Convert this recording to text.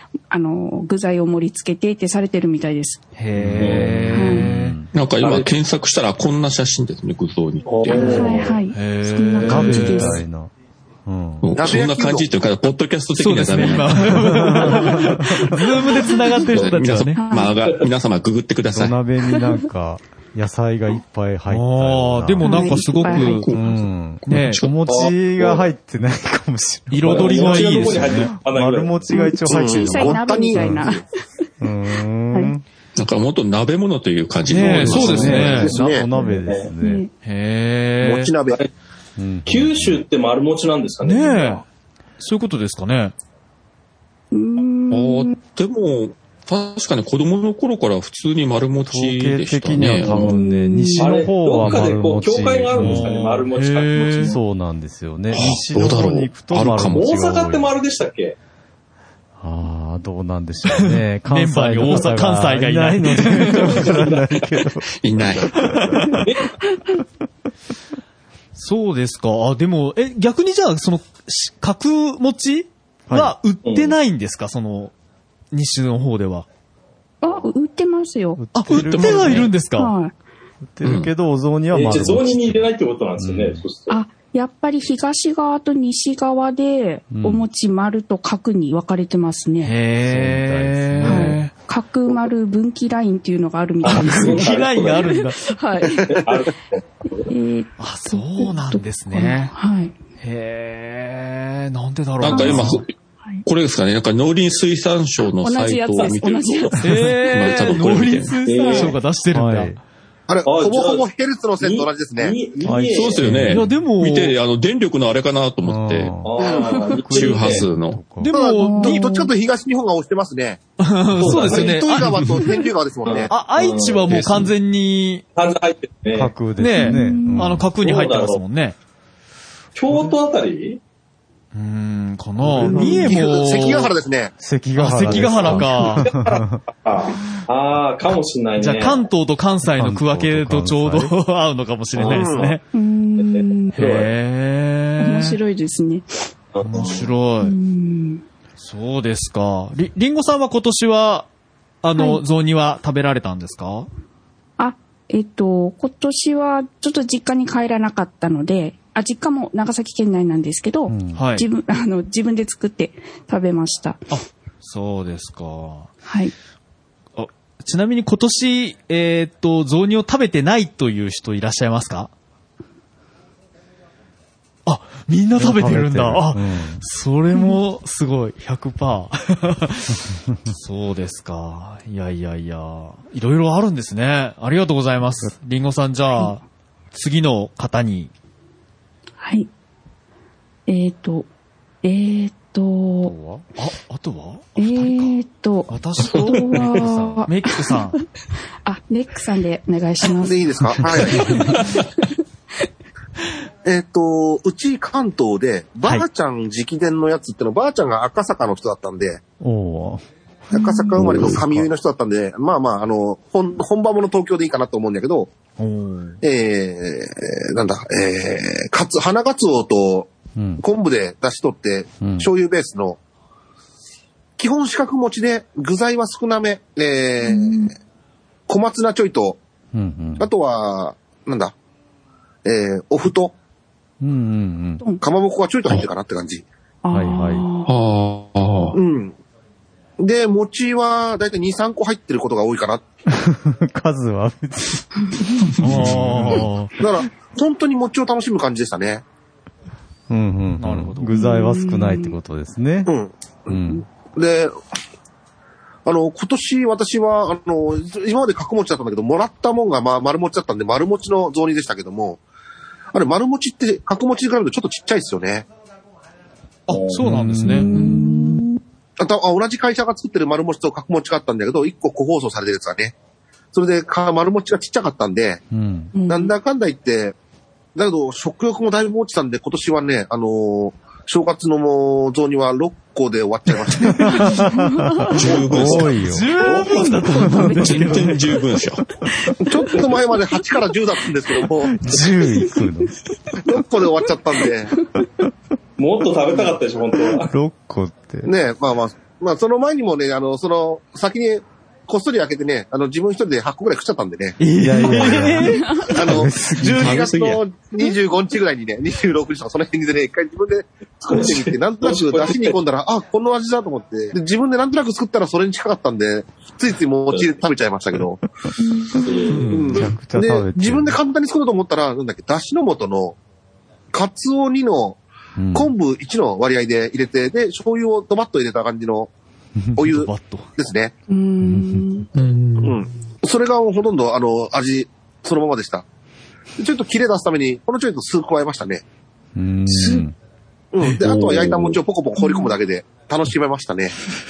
あの、具材を盛り付けてってされてるみたいです。へなんか今検索したらこんな写真ですね、具像に。おはいーはい。へそんなガ感ムじでみすた。いな。うん。そんな感じっていうか、ポッドキャスト的そうにではすダね、メなん今。だ ズームで繋がってる人たち皆は様、ね。まあが皆様ググってくださ土い。鍋になんか、野菜がいっぱい入ったような。ああ、でもなんかすごく、はいいっうぱいん。ね、お餅が入ってないかもしれない。彩りがいいですよお餅がね。どこに入ってるかわかんないぐら丸い餅が一応入ってる小のさい鍋みたいな。うーん。なんかもっと鍋物という感じねえそうですねですねなお鍋ですね。へえ餅。鍋。うん九州って丸餅なんですかね。ねえ。そういうことですかね。あーでも、確かに子供の頃から普通に丸持統ち計でし的たにはね。多分ね、西あれ、の方どはっかで丸こう、餅。教会があるんですかね、丸餅か。へー餅そうなんですよね。あ西の方に行くとどうだろう丸あるかも餅が多大い。阪って丸でしたっけああ、どうなんでしょうね。関西 メンバーにの大方阪関西がいないいの で、わからないけど。いない。そうですか。あ、でも、え、逆にじゃあ、その、し角餅は売ってないんですか、その、西の方では。あ、売ってますよ。あ、売ってはいるんですかは売い。ってるけど、お雑煮えは丸ーじゃあ、餅。雑煮に入れないってことなんですよね。そうするとあ、やっぱり東側と西側で、うんお餅丸と角に分かれてますね。へーはい。角丸分岐ラインっていうのがあるみたいですそね。う被害があるんだ。 はい。えあるーあ、そうなんですね。はい。へえ、なんでだろうなんか今、はいこれですかね、なんか農林水産省のサ同じイやトつをで見す。てる同じやつ。え多ー、分これ農見てる林水産省が出してるんだ。はいい、あれ、あほぼじゃあほぼヘルツの線と同じですね。ににはいにそうですよね。や、でも、見て、あの、電力のあれかなと思って、あー周波数の。でただ、ども、どっちにかというと東日本が押してますね。 そうですよね。糸魚川と天竜川ですもんね。あ、愛知はもう完全に、炭酸入ってるね。角ですね。うんあの、角に入ってますもんね。京都あたりうーん、かな。うん三重も、関ヶ原ですね。関ヶあ原です。関ヶ原か。あーあー、かもしんないね。じゃあ関東と関西の区分けとちょう関東ど 合うのかもしれないですね。うーん。へー。面白いですね。面白うい。ん。そうですか。り、りんごさんは今年は、あはの、い雑煮は食べられたんですかあ、えっと、今年はちょっと実家に帰らなかったので、あ、実家も長崎県内なんですけど、うんはい自。分、あの、自分で作って食べました。そうですか。はい。ちなみに今年、えーっと、雑煮を食べてないという人いらっしゃいますかあ、みんな食べてるんだ。あ、うんそれもすごい、100%。そう ですか。いやいやいや。いろいろあるんですね。ありがとうございます。りんごさん、じゃあ、次の方に。はい。えっ、と、えっ、あとと、はあ、あとはえっ、と、私あと、とメキコさんは、メキコさん。あ、ネックさんでお願いしま。ですいいです かはい。 えっと、うち関東で、ばあちゃん直伝のやつってのは、ばあちゃんが赤坂の人だったんで、おう赤坂生まれの上結の人だったんで、まあまあ、あの、本、本場もの東京でいいかなと思うんだけど、おーえー、なんだ、えー、かつ、花かつおとうん。昆布で出し取って、うん醤油ベースの、基本四角持ちで、具材は少なめ、えー、小松菜ちょいと、うんうん。あとは、なんだ、えー、おふと、うんうんかまぼこがちょいと入ってるかなって感じ。あーはいはいああ。うん。で、餅はだいたい2、3個入ってることが多いかな。うん。数は別あだーから、本当に餅を楽しむ感じでしたね。うんうんうん。なるほど具材は少ないってことですねう。ん。うん。で、あの、今年私は、あの、今まで角餅だったんだけど、もらったもんが、まあ、丸餅だったんで、丸餅の雑煮でしたけども、あれ、丸餅って角餅に比べるとちょっとちっちゃいですよね。あ、 そうなんですね。あと、あ同じ会社が作ってる丸餅と角餅があったんだけど、1個個包装されてるやつはね。それで、か丸餅がちっちゃかったんで、うん。うんなんだかんだ言って、だけど、食欲もだいぶ落ちたんで、今年はね、あのー正月のもう雑煮は6個で終わっちゃいました、ね。十分ですよ多いよ。十分だと思うんですけ全ど。然十分ですよ。ちょっと前まで8から10だったんですけども、 10いくの。 6個で終わっちゃったんで、もっと食べたかったでしょ、本当は。 6個って。ね、まあまあ、まあその前にもね、あの、その、先に、こっそり開けてね、あの、自分一人で8個ぐらい食っちゃったんでね。いやいやいや。あの、 ぎ12月の25日ぐらいにね、26日とかその辺にね、一回自分で作ってみて、なんとなく出汁に込んだら、あ、この味だと思って、で自分でなんとなく作ったらそれに近かったんで、ついつい餅食べちゃいましたけど。うんめちゃくちゃ食べてでる、自分で簡単に作ろうと思ったら、なんだっけ、出汁の素の、カツオ2の、うん昆布1の割合で入れて、で、醤油をドバッと入れた感じ のお湯バッと。ですね。うーん。うん。それがほとんど、あの、味、そのままでした。でちょっと切れ出すために、このちょいと酢加えましたね。うん。うん。で、あとは焼いた餅をポコポコ放り込むだけで、楽しめましたね。